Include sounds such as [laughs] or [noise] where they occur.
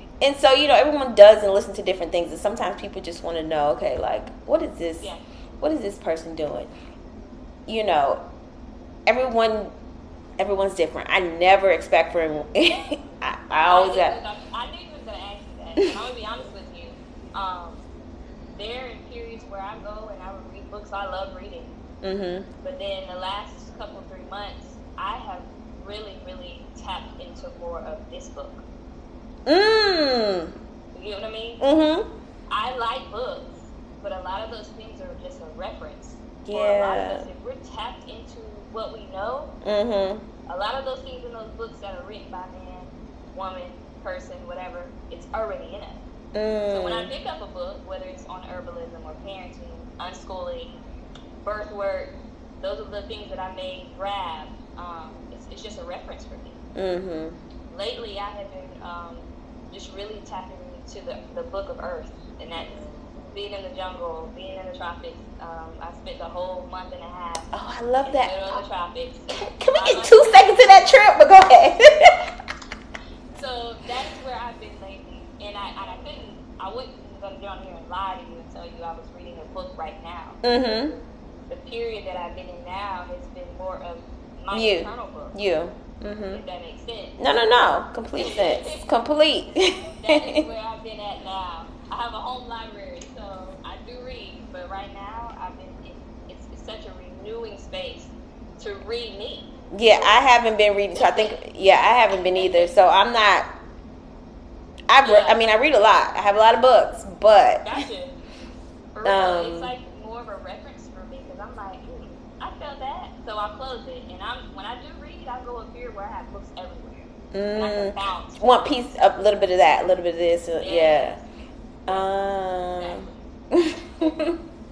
and so you know everyone does and listen to different things, and sometimes people just want to know, okay, like what is this? Yeah. What is this person doing? You know, everyone everyone's different. I never expect for [laughs] I, I always I, got. I knew you was gonna ask me that. And I'm gonna be honest with you. Um, there are periods where I go and I would read books. I love reading, Mhm. but then the last couple three months, I have really, really tapped into more of this book. Mm. You know what I mean? Mhm. I like books, but a lot of those things are just a reference. For a lot Yeah. of us, if we're tapped into what we know, Mhm. a lot of those things in those books that are written by man, woman, person, whatever, it's already in us. So when I Mm. pick up a book, whether it's on herbalism or parenting, unschooling, birth work, those are the things that I may grab. Um, it's, it's just a reference for me. Mhm. Lately, I have been um, just really tapping into the, the book of Earth, and that's being in the jungle, being in the tropics. Um, I spent a whole month and a half Oh, I in love the that. middle of the tropics. [laughs] Can by we get myself. two seconds to that trip? But go ahead. So that's where I've been lately, and I and I couldn't, I wasn't gonna get on here and lie to you and tell you I was reading a book right now. [laughs] mhm. The period that I've been in now has been more of my You. internal book, You. Mhm. if that makes sense. No, no, no. Complete sense. Complete. That [laughs] is where I've been at now. I have a home library, so I do read, but right now I've been it, it's, it's such a renewing space to read me. Yeah, I haven't been reading. So I think, yeah, I haven't been either. So I'm not. I re- I mean, I read a lot. I have a lot of books, but [laughs] Gotcha. For real, Um, it's like more of a reference for me because I'm like, hmm, I felt that, so I close it. And I'm when I do read, I go up here where I have books everywhere. And I can mm, bounce. one piece, a little bit of that, a little bit of this. uh, Yeah. Um, [laughs]